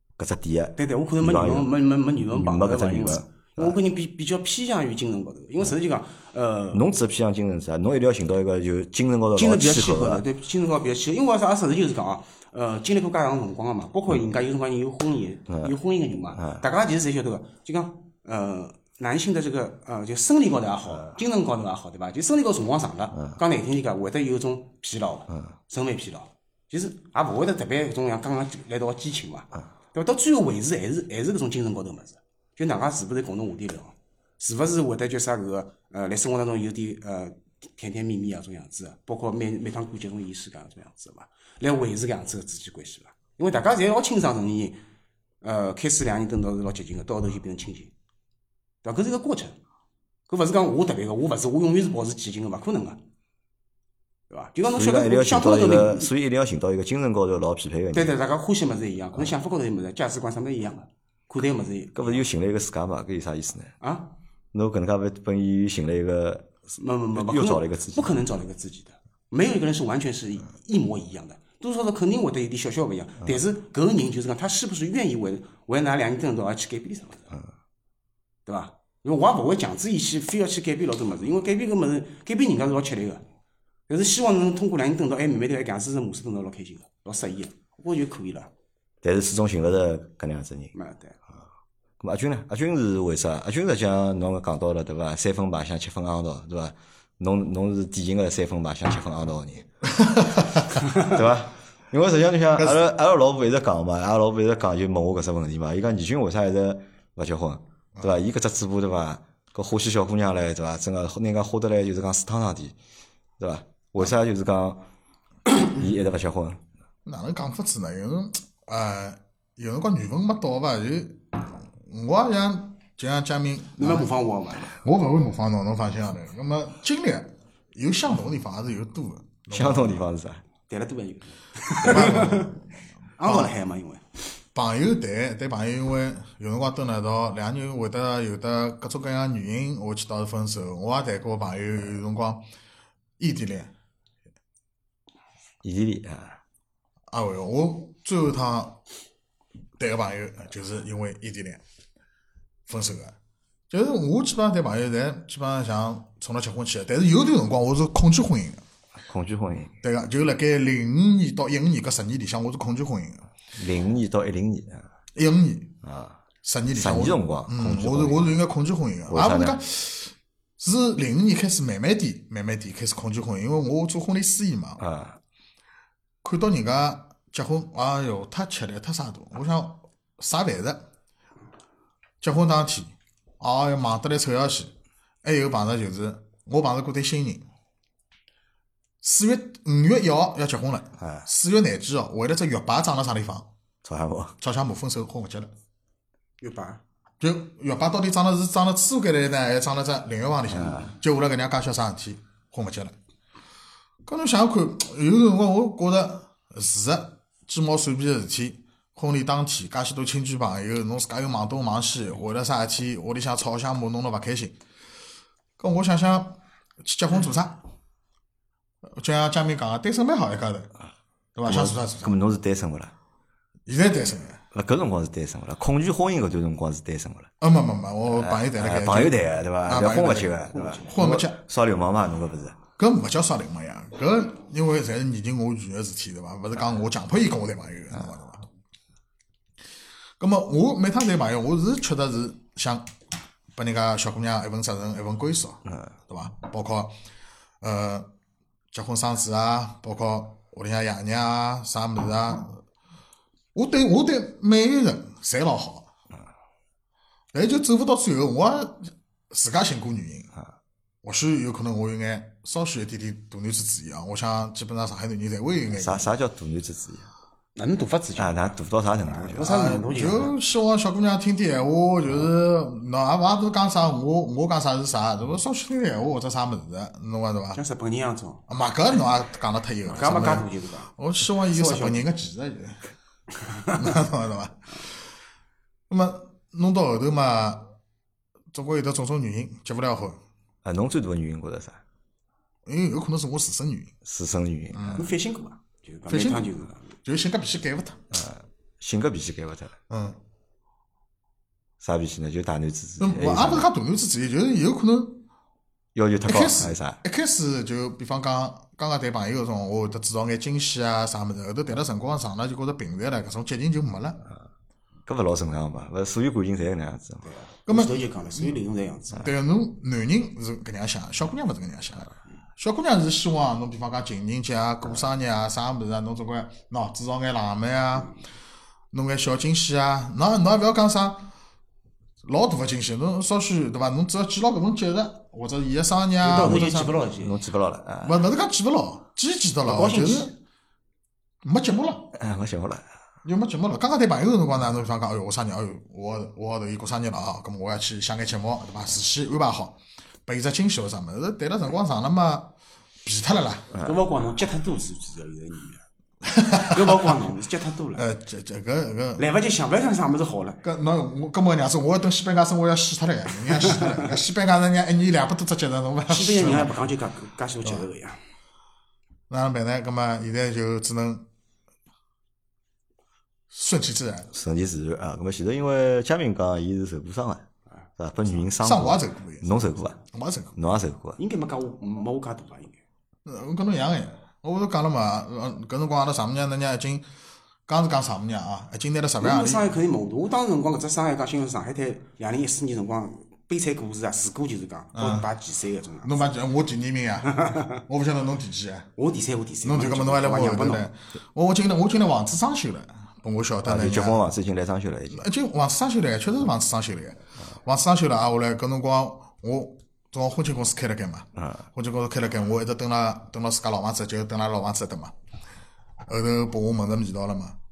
搿只点对对，我可能没女女朋朋没没没女朋没朋搿友只吧，女因朋友为我个人比比较偏向于精神高头，因为实际讲，呃个。，侬只偏向精神是啥？侬一定要寻到一个就精神高头精老神比较契契合合的，个。对，精神高比较契合。因为啥？实事求是讲啊，呃，经历过介长辰光个嘛，包括人家有辰光有婚姻，有婚姻个人嘛，大家其实侪晓得个，就讲呃，男性的这个呃，就生理高头也好，精神高头也好，对伐？就生理高头辰光长了，讲难听点讲，会得有一种疲劳，审美疲劳，其实也勿会得特别搿种像刚刚来到激情嘛，对伐？到最后为止还是还是搿种精神高头物事，就大家是勿是共同话题啊聊？是勿是会得叫啥搿个呃，来生活当中有点呃甜甜蜜蜜啊种样子啊，包括每每趟过节种仪式感啊种样子嘛，来维持搿样子个之间关系伐？因为大家侪老清爽，成年人，呃，开始两个人等到是老接近个，到后头就变成亲情，对伐？搿是一个过程，搿勿是讲我特别个，我勿是我永远是保持激情个，勿可能个，对伐？就讲侬所以晓讲一定得要寻相同到个一道个，理，所以一定要寻到一个精神高头老匹配个人。对对，大家欢喜物事一样，可能想法高头有物事，价值观啥物事一样个，看待物事一搿勿是又寻了一个自家嘛？搿有啥意思呢？啊。侬搿能介勿是本意寻了一个，没没没，不又可能找了一个自己不可能找了一个自己的，没有一个人是完全是一一模一样的，多多少少肯定会得有点小小不一样。嗯但是搿个人就是讲，他是不是愿意为为哪两年更多而去改变什么的，嗯对伐？因为我也勿会强制伊去非要去改变老多物事，因为改变搿物事，改变人家是老吃力个。但是希望能通过两年蹲到，哎，慢慢地，哎，搿样子是模式蹲到老开心个，老适意个，我就可以了。但是始终寻勿着搿能样子人。嘛，对，咁阿军呢？阿军是为啥？阿军实际上侬也讲到了对伐？三分卖相，七分昂道，对伐？侬侬是典型个三分卖相，七分昂道个人，对伐？因为实际上就像阿拉阿拉老婆一直讲嘛，阿拉老婆一直讲就问我搿只问题嘛。伊讲倪军为啥一直勿结婚，对伐？伊搿只嘴巴对伐？搿欢喜小姑娘唻，对伐？真个人家花得来就是讲水汤汤点，对伐？为啥就是讲 伊一直勿结婚？哪能讲法子呢？有辰呃，有辰光缘分没到伐？就我也像就像佳明，侬要模仿我嘛？我勿会模仿侬，侬放心好了。那么经历有相同的地方，还是有多的。相同地方是啥？谈了多半有，对吧昂到了海嘛，因为朋友谈，但朋友因为有辰光蹲辣一道，两个人会得有得各种各样的原因，会去导致分手。我也谈过朋友，有辰光异地恋，异地恋啊，啊会。我最后一趟谈个朋友，就是因为异地恋分手个。就是我基本上谈朋友，侪基本上像冲了结婚去的，但是有段辰光我是恐惧婚姻的。恐惧婚姻。对个，就辣盖零五年到一五年搿十年里向，我是恐惧婚姻个。零五年到一零年啊。一五年啊，十年里十向，年我辰光，嗯控，制我是不了我是应该恐惧婚姻个，为啥啊，呢我讲是零五年开始慢慢点，慢慢点开始恐惧婚姻，因为我做婚礼司仪嘛，啊，看到人家结婚，哎哟，太吃力，太啥大，我想啥饭食？结婚当天，哎哟，忙得来臭要死，还有碰着就是我碰着过对新人。四月五月一号要结婚了哎，四月哦廿几号为了只月牌涨了啥地方？吵啥我？吵相骂分手，婚勿结了。有吧？就月牌到底涨了是涨了厕所间来呢，还是涨了只淋浴房里向？就下来搿能样介小啥事体，婚勿结了。搿侬想想看，有辰光我觉着是个鸡毛蒜皮个事体。婚礼当天，介许多亲戚朋友，侬自家又忙东忙西，为了啥事体，屋里向吵相骂，弄得勿开心。搿我想想，去结婚做啥？就像佳明讲个，单身蛮好一家头，对伐？想做啥做搿啥。么侬是单身勿啦？现在单身个，勿搿辰光是单身勿啦？恐惧婚姻搿段辰光是单身勿啦？啊没没没，我朋友谈了哎开，朋友谈个对伐？啊要婚勿朋友结个谈对伐？婚勿结。耍流氓嘛，侬搿勿是？搿勿叫耍流氓呀，搿啊因为侪是你情我愿个事体，对伐？勿是讲我强迫伊跟我谈朋友，侬懂伐？葛末啊我每趟谈朋友，我是确实是想拨人家小姑娘一份责任，一份归属，对伐？包括呃结婚生子啊，包括屋里向爷娘啊，啥物事啊，我对我对每个人侪老好，但就走勿到最后，我也自家寻过原因。或许有可能我有眼稍许一点点大男子主义啊，我想基本上上海男人侪会有眼。啥啥叫大男子主义？哪能大法子就啊，那大到啥程度？有啥难度就希望小姑娘听点闲话，就是喏，也勿是讲啥，我我讲啥是啥，这不少许点闲话或者啥物事，侬讲对伐？像日本人样子哦，啊嘛，搿侬也讲了忒有了。搿没介大就是讲。我希望伊有日本人个技 术，就是， 侬讲对伐？那么弄到后头嘛，总归有得种种原因，结勿了婚，啊，侬最大的原因觉着啥？因为有可能是我自身原因，自身原因，嗯侬反省过伐？就是讲反每省趟过就是讲，就是性格脾气改勿脱。性格脾气改勿脱了，嗯，啥脾气呢？就大男子主那义么，还有嗯我啥也勿是讲大男子主义，就是有可能。要求太一高，开还有始啥？一开始就比方讲，刚刚谈朋友搿种，我会得制造眼惊喜啊啥物事，后头谈了辰光长了就觉着平淡了，搿种激情就没了。嗯搿勿老正常嘛？勿是所有感情侪搿能样子嘛？葛末头就讲了，所有流程侪样子。对，侬男人是搿能样想，小姑娘勿是搿能样想的。小姑娘是希望侬比方讲情人节啊、过生日啊啥物事啊，侬总归喏制造眼浪漫啊，弄眼小惊喜啊，侬侬也勿要讲啥老大个惊喜，侬稍许对伐？侬只要记牢搿份节日或者伊个生日啊，到头或就者记啥不牢去，侬记勿牢了啊？勿勿是讲记勿牢，记记得高牢，兴就记是没节目了，哎，我想勿了，又没节目了。刚刚谈朋友个辰光呢，侬比方讲，哎哟，我生日，哎哟，我我号头伊过生日了啊，咁么我要去想眼节目，对伐？事先安排好，拨伊只惊喜或啥物事。谈了辰光长了嘛，疲脱了啦。搿勿光侬接太多是主要有个原因啊。搿勿光侬是接太多了，呃，这这搿搿 来勿及想，勿要想啥物 事好了。搿侬我搿么样子，我要等西班牙生活要死脱了呀，人家死脱了。西班牙人家一年两百多只节日，侬勿要西死班牙人了也勿讲究介介许多节日个呀。哪能办呢？搿么现在就只能顺其自然。顺其自然啊。葛末前头因为嘉明讲伊是受过伤个，啊是吧？被女人伤生活过也，受过一，侬受过伐？我也受过。侬也受过啊？应该没介我没我介大吧？应该。呃我跟侬一样哎，我都讲了嘛，呃搿辰光阿拉丈母娘，人家已经，刚是讲丈母娘啊，已经拿了十万因行为伤钿，害肯定没大。我当时辰光搿只伤害，讲新闻上海滩两零一四年辰光悲惨故事啊，事故就是讲嗯高排前三个种啊。侬勿讲我第二名啊，我勿晓得侬第几啊，我第三，我第三。侬就搿么侬还来我我娘后拨头侬。来，我我今年我今年房子装修了，拨我晓得就呢。结婚房子已经来装修了，已经已经房子装修了，确实是房子装修了，房子装修了啊！我来搿辰光我从婚庆公司开了盖嘛，婚庆公司开了盖，我一直蹲辣蹲辣自家老房子，就蹲辣老房子一搭嘛。后头拨我问着味道了嘛，